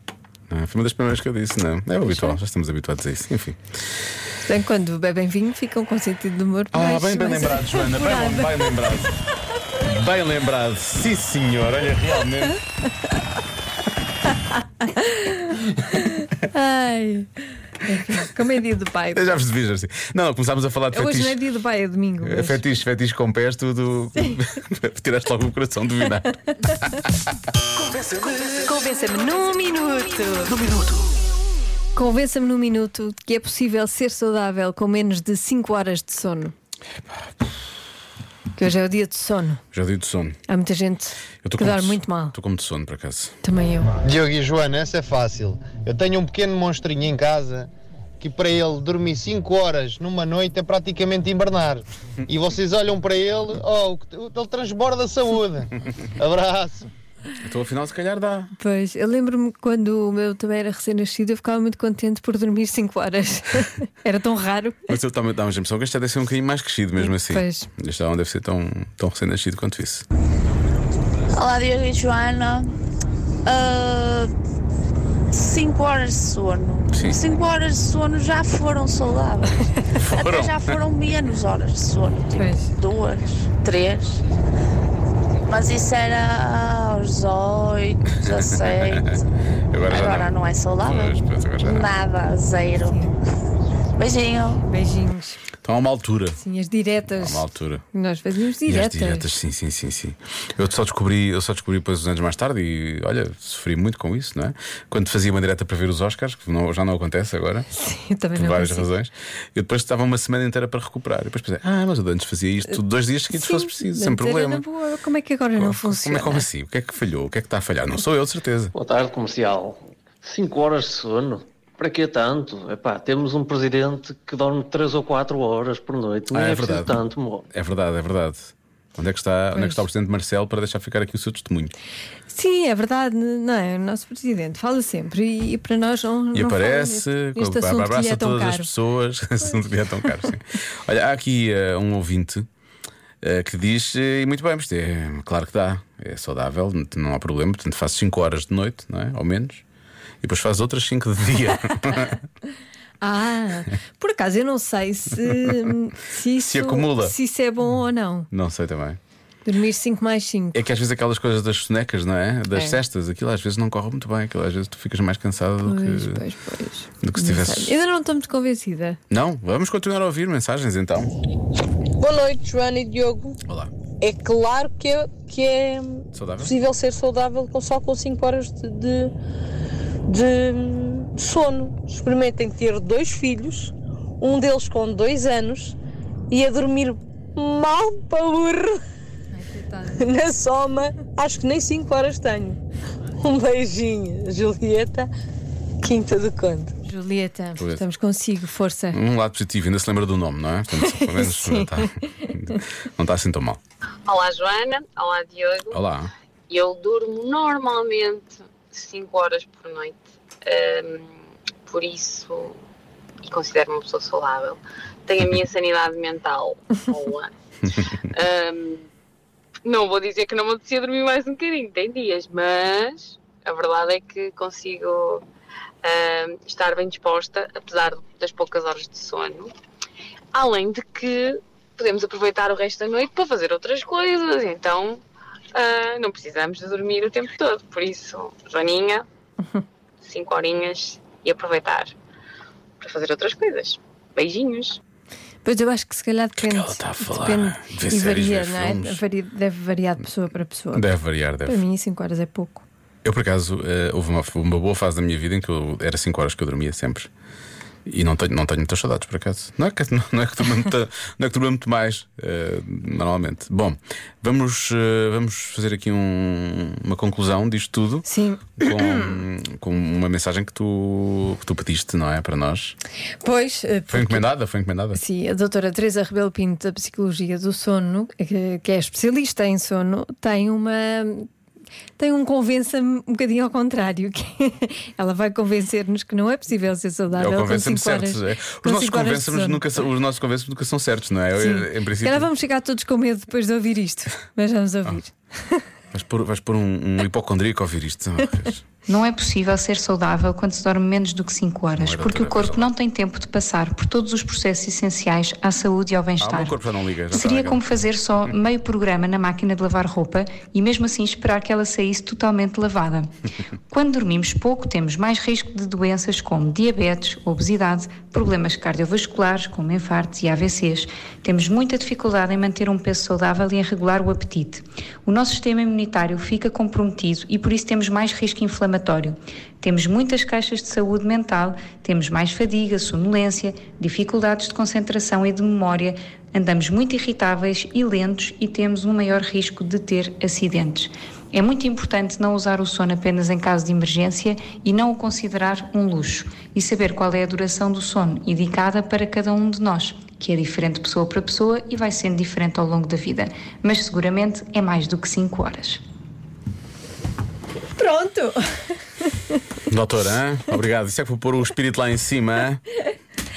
Ah, foi uma das primeiras que eu disse, não. É o habitual, já estamos habituados a isso. Enfim. Portanto, quando bebem vinho, ficam com sentido de humor. Ah, mais- bem, bem mais- lembrado, Joana. Bem, bem lembrado. Bem lembrado, sim senhor, olha realmente. Ai. Enfim, Como é dia do pai? Eu já vos devia assim. Não, começámos a falar de Hoje não é fetiches. dia do pai, é domingo. É mas- Fetiches, fetiches com pés, tudo. Tiraste logo o coração de virar. Convença-me num minuto. Num minuto. Convença-me num minuto que é possível ser saudável com menos de 5 horas de sono. Que hoje é o dia de sono. Já dei de sono. Há muita gente Eu que dorme muito mal. Estou com muito sono, por acaso. Também eu. Diogo e Joana, essa é fácil. Eu tenho um pequeno monstrinho em casa que para ele dormir 5 horas numa noite é praticamente hibernar. E vocês olham para ele, oh, o que- ele transborda saúde. Abraço. Então, afinal, se calhar dá. Pois, eu lembro-me quando o meu também era recém-nascido, eu ficava muito contente por dormir 5 horas. era tão raro. Mas eu também dá uma impressão que este deve ser um bocadinho mais crescido, mesmo assim. Pois. Este não deve ser tão, tão recém-nascido quanto isso. Olá, Diogo e Joana. Ah, 5 horas de sono. Sim. 5 horas de sono já foram saudáveis. Foram. Até já foram menos horas de sono. Tipo, Pois. duas, três. Mas isso era aos 18, 17. Agora, Agora não é saudável. Pois, pois, agora já não. Nada, zero. Beijinho. Beijinhos. Então, há uma altura. Sim, as Há diretas. uma altura. Nós fazíamos E as diretas. diretas, sim, sim, sim, sim. Eu só descobri, eu só descobri depois uns anos mais tarde e olha, sofri muito com isso, não é? Quando fazia uma direta para ver os Oscars, que não- já não acontece agora, Sim, eu também por não várias consigo. razões, eu depois estava uma semana inteira para recuperar. E depois pensei, ah, mas eu antes fazia isto tudo dois dias seguidos se Sim, fosse preciso, sem antes era problema. na boa. Como é que agora não funciona? Como é como assim? O que é que falhou? O que é que está a falhar? Não sou eu, de certeza. Boa tarde, comercial. 5 horas de sono? Para que tanto? Epá, temos um presidente que dorme 3 ou 4 horas por noite. Não Ah, é é, preciso verdade. tanto, mo. É verdade, é verdade. Onde é que está, onde é que está o presidente Marcelo para deixar ficar aqui o seu testemunho? Sim, é verdade, não é? O nosso presidente fala sempre e, e para nós não. E não fala aparece, neste- neste assunto que lhe abraça é tão todas as caro. pessoas. Assunto que lhe é tão caro, sim. Olha, há aqui eh, um ouvinte eh, que diz, eh, e muito bem, mas é, claro que dá, é saudável, n- não há problema, portanto faz 5 horas de noite, não é? Ao menos. E depois faz outras 5 de dia. Ah, por acaso eu não sei se, se isso, Se acumula. Se isso é bom ou não. não sei também. Dormir 5 mais 5. É que às vezes aquelas coisas das sonecas, não é? Das É. cestas, aquilo às vezes não corre muito bem, aquilo às vezes tu ficas mais cansado do Pois, que. pois, pois. do que se Não tivesses- sei. Ainda não estou muito convencida. Não, vamos continuar a ouvir mensagens então. Boa noite, Joana e Diogo. Olá. É claro que é, que é Saudável? possível ser saudável com- só com 5 horas de, de, de sono. Experimentem ter dois filhos, um deles com 2 anos, e a dormir mal para burro. Na soma, acho que nem 5 horas tenho. Um beijinho, Julieta, Quinta do Conde. Julieta, Julieta. estamos consigo, força. Um lado positivo, ainda se lembra do nome, não é? Portanto, pelo menos Sim. tá- não está assim tão mal. Olá, Joana. Olá, Diogo. Olá. Eu durmo normalmente 5 horas por noite, Ahm, por isso, e considero-me uma pessoa saudável. Tenho a minha sanidade mental ao ano. Ahm, não vou dizer que não me apetecia dormir mais um bocadinho, tem dias, mas a verdade é que consigo ahm, estar bem disposta, apesar das poucas horas de sono. Além de que podemos aproveitar o resto da noite para fazer outras coisas, então ah, não precisamos de dormir o tempo todo. Por isso, Joaninha, 5 horinhas e aproveitar para fazer outras coisas. Beijinhos. Pois eu acho que se calhar depende. ela está a falar? Vê Depende. E séries, varia, vê não é? filmes. Varia- deve variar de pessoa para pessoa. Deve variar, deve. Para mim, 5 horas é pouco. Eu, por acaso, eh, houve uma, uma boa fase da minha vida em que eu, era 5 horas que eu dormia sempre. E não tenho, não tenho muitas saudades, por acaso. Não é que, não, não é que durma muito, não é que durma muito mais, eh, normalmente. Bom, vamos, eh, vamos fazer aqui um- uma conclusão disto tudo. Sim. Com, com uma mensagem que tu, que tu pediste, não é? Para nós. Pois, eh, Foi encomendada? Foi encomendada? Sim, a doutora Teresa Rebelo Pinto da Psicologia do Sono, que, que é especialista em sono, tem uma tem um convença-me um bocadinho ao contrário, que ela vai convencer-nos que não é possível ser É saudável o com convença-me 5 certo. horas. é. com Os nossos cinco horas de convença-me sono. nunca, são- os nossos convença nunca são certos, não é? Eu, Sim. Em Se princípio. calhar vamos chegar todos com medo depois de ouvir isto, mas vamos ouvir. Vais pôr, vais pôr um, É. um hipocondríaco a ouvir isto. Não é possível ser saudável quando se dorme menos do que 5 horas, Não é, era porque o outra coisa corpo não tem tempo de passar por todos os processos essenciais à saúde e Ah, ao o meu bem-estar. corpo já não liga. já está Seria naquela- como fazer só meio programa na máquina de lavar roupa e mesmo assim esperar que ela saísse totalmente lavada. Quando dormimos pouco, temos mais risco de doenças como diabetes, obesidade, problemas cardiovasculares, como infartos e AVCs. Temos muita dificuldade em manter um peso saudável e em regular o apetite. O nosso sistema imunitário fica comprometido e por isso temos mais risco inflamatório. Temos muitas caixas de saúde mental, temos mais fadiga, sonolência, dificuldades de concentração e de memória, andamos muito irritáveis e lentos e temos um maior risco de ter acidentes. É muito importante não usar o sono apenas em caso de emergência e não o considerar um luxo, e saber qual é a duração do sono indicada para cada um de nós, que é diferente pessoa para pessoa e vai sendo diferente ao longo da vida, mas seguramente é mais do que 5 horas. Pronto! Doutora, hã? obrigado. Isso é que vou pôr o espírito lá em cima. hã?